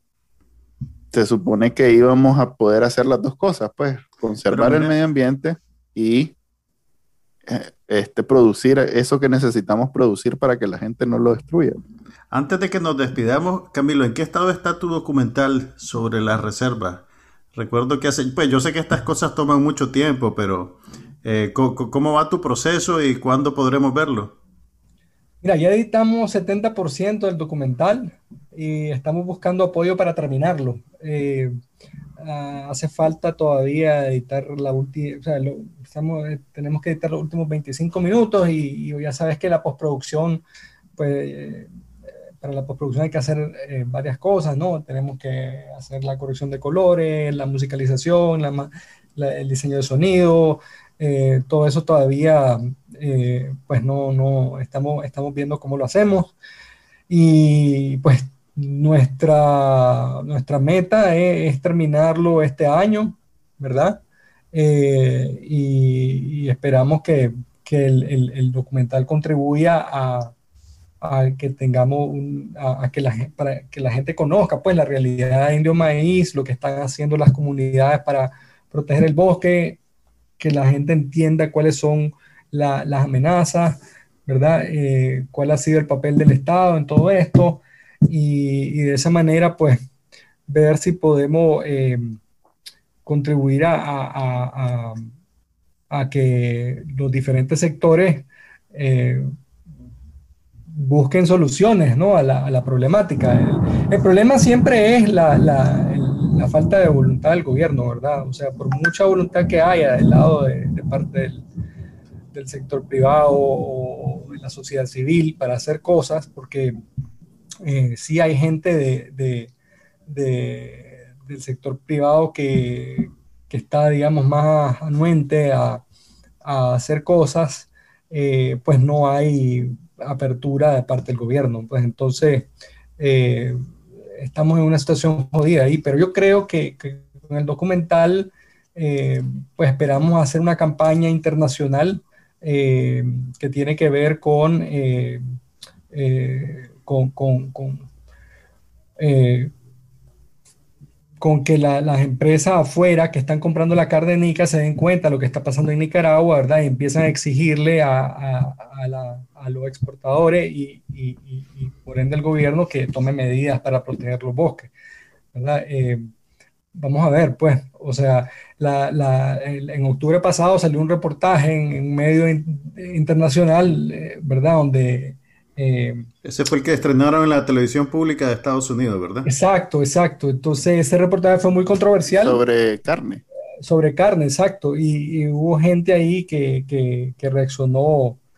se supone que íbamos a poder hacer las dos cosas, pues conservar el medio ambiente y eh, este, producir eso que necesitamos producir para que la gente no lo destruya. Antes de que nos despidamos, Camilo, ¿en qué estado está tu documental sobre la reserva? Recuerdo que hace, pues yo sé que estas cosas toman mucho tiempo, pero eh, ¿cómo, va tu proceso y cuándo podremos verlo? Mira, ya editamos 70% del documental y estamos buscando apoyo para terminarlo. Eh, ah, hace falta todavía editar la última, o sea, estamos, eh, tenemos que editar los últimos 25 minutos y, ya sabes que la postproducción, pues para la postproducción hay que hacer varias cosas, ¿no? Tenemos que hacer la corrección de colores, la musicalización, el diseño de sonido, eh, todo eso todavía, eh, pues no, no, estamos, estamos viendo cómo lo hacemos. Y pues nuestra, nuestra meta es, terminarlo este año, ¿verdad? Eh, y, esperamos que, que el, el, documental contribuya a, a que tengamos un, a, que la, para que la gente conozca pues la realidad de Indio Maíz, lo que están haciendo las comunidades para proteger el bosque, que la gente entienda cuáles son las amenazas, ¿verdad? Eh, cuál ha sido el papel del Estado en todo esto y, de esa manera, pues, ver si podemos eh, contribuir a, que los diferentes sectores eh, busquen soluciones ¿no? a, la, problemática. El, problema siempre es la falta de voluntad del gobierno, ¿verdad? O sea, por mucha voluntad que haya del lado de, parte del, sector privado o de la sociedad civil para hacer cosas, porque eh, sí hay gente de, de, del sector privado que, que, está, digamos, más anuente a, a hacer cosas, eh, pues no hay apertura de parte del gobierno. Pues entonces, eh, estamos en una situación jodida ahí, pero yo creo que, con el documental, eh, pues esperamos hacer una campaña internacional eh, que tiene que ver con, eh, con, con, con, con que las empresas afuera que están comprando la carne de Nica se den cuenta de lo que está pasando en Nicaragua, ¿verdad? Y empiezan a exigirle a, a, a la, los exportadores y, por ende el gobierno que tome medidas para proteger los bosques. Eh, vamos a ver, pues, o sea, en octubre pasado salió un reportaje en, un medio internacional, eh, ¿verdad? Donde Eh, ese fue el que estrenaron en la televisión pública de Estados Unidos, ¿verdad? Exacto, exacto. Entonces ese reportaje fue muy controversial. Sobre carne. Sobre carne, exacto. Y, hubo gente ahí que, que, reaccionó